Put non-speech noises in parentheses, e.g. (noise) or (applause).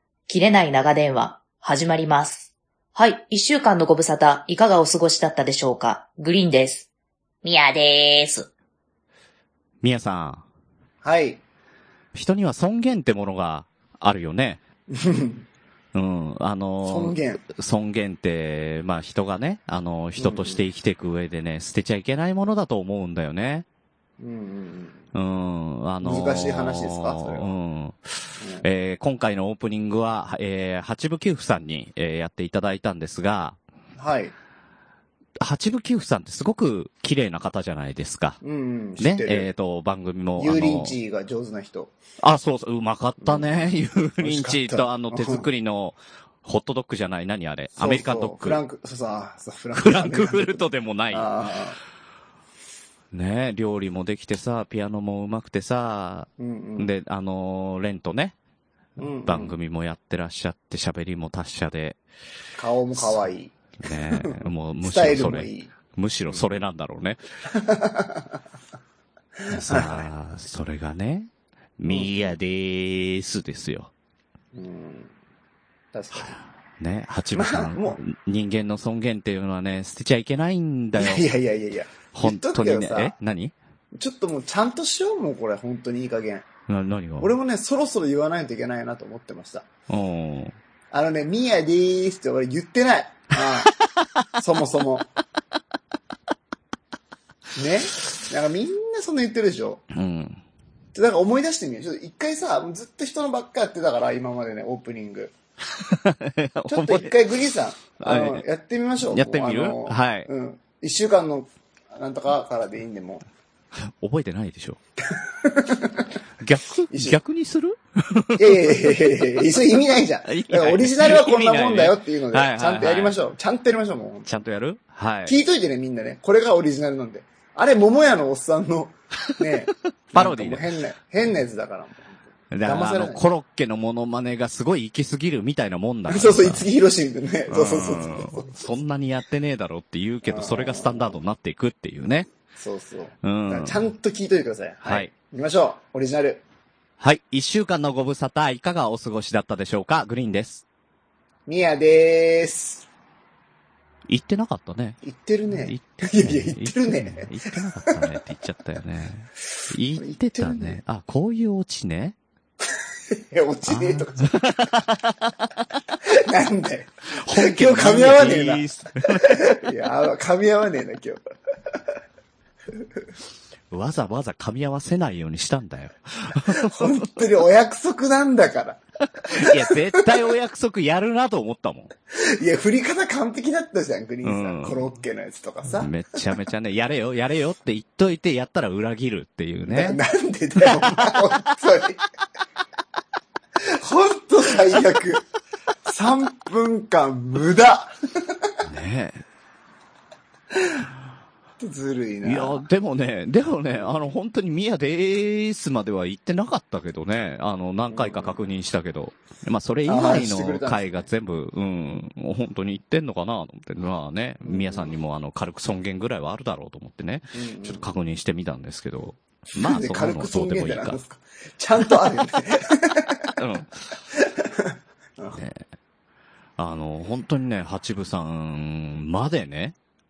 切れない長電話、始まります。はい、一週間のご無沙汰、いかがお過ごしだったでしょうかグリーンです。ミヤでーす。みやさん、 (laughs) はい。人には尊厳ってものがあるよね。うん、あのー尊厳。尊厳って、まあ人がね、あのー人として生きていく上でね、捨てちゃいけないものだと思うんだよね。うんうんうんうん、あのー難しい話ですかそれはうん。えー今回のオープニングは、えー八部九夫さんに、えーやっていただいたんですが、はい。八部九夫さんってすごく綺麗な方じゃないですか。うんうん。知っね、てえる。っ、と、番組も。油あの淋鶏が上手な人。あ、そうそう、うまかったね。油美淋味しかった鶏とあの手作りのホットドッグじゃない、何あれアメリカンドッそうそうグ。フランク、そうそうあそう、フランク。フランクフルトでも (laughs) ない。あね料理もできてさ、ピアノもうまくてさ、ーうんうん、で、あのーレンとね、うんうん番。組もやってらっしゃって、喋りも達者で、顔も可愛い。 (laughs) ねもうむスしタろイルそもれ、いい。むしろそれなんだろう (laughs) ね。さあ、それがね、ミーヤでーすですよ。うん。確かね、八部さん、まあも人間の尊厳っていうのはね、捨てちゃいけないんだに。いよ。やいやいやいや。本当に言っとくけねど。さえ何ちょっともうちゃんとしよう、もうこれ、本当にいい加減。な何が俺もね、そろそろ言わないといけないなと思ってました。うん。あのね、ミヤでーすって俺言ってない。ああそもそも。ねなんかみんなそんな言ってるでしょうん。だから思い出してみよう。ちょっと一回さ、ずっと人のばっかやってたから、今までね、オープニング。ちょっと一回グリーンさん、あの、はいやってみましょう。やってみるもうあのはいうん。一週間の、なんとかからでいいんでも覚えてないでしょ。逆、一緒逆にするう。いやいやいやいやいやいやそれ意味ないじゃん。 (laughs) 意味ないだからオリジナルはこんなもんだよっていうので、意味ないねちゃんとやりましょう。ちゃんとやりましょう、もう。ちゃんとやるはい。、聞いといてね、みんなね。これがオリジナルなんで。あれ、桃屋のおっさんの、ね (laughs) パロディーなだんかもう変な、変なやつだからもだから騙されないあの、コロッケのモノマネがすごい行き過ぎるみたいなもんだかう。ら。そうそう、五木ひろしみたいなね。うんそうそうそうそう。そんなにやってねえだろって言うけど、うんそれがスタンダードになっていくっていうね。そうそう。うんだからちゃんと聞いといてください。はい。行きましょう。オリジナル。はい。一週間のご無沙汰、いかがお過ごしだったでしょうかグリーンです。ミヤでーす。言ってなかったね。言ってる言っね。てたいやいや言ってるね言ってなかったねって言っちゃったよね。言ってた言ってるね。ねあ、こういうオチね。え、落ちねえとか。 (laughs) なんだよ。本 (laughs) 今日噛み合わねえなでーすいや、噛み合わねえな、今日。わざわざ噛み合わせないようにしたんだよ。本当にお約束なんだから。いや、絶対お約束やるなと思ったもいや、振り方完璧だったじゃん、グリーンさん。うんコロッケのやつとかさ。ん。めちゃめちゃね、やれよ、やれよって言っといて、やったら裏切るっていうね。なんでだよ、お前本当に。本当最悪。3分間無駄。ねずるいいな。や、でもね、でもね、あの、本当にミヤでーすまでは言ってなかったけどね。あの、何回か確認したけど。まあ、それ以あー外してくのれたんですね回が全部、うん、本当に言ってんのかなと思って。まあね、ミヤさんにもあの、軽く尊厳ぐらいはあるだろうと思ってね。うんうんちょっと確認してみたんですけど。まあ、でそんな (laughs) 軽のくどう尊で厳もっいいて何かで。すかちゃんとある (laughs) よね。うん。 (laughs) ねあの、本当にね、八部さんまでね、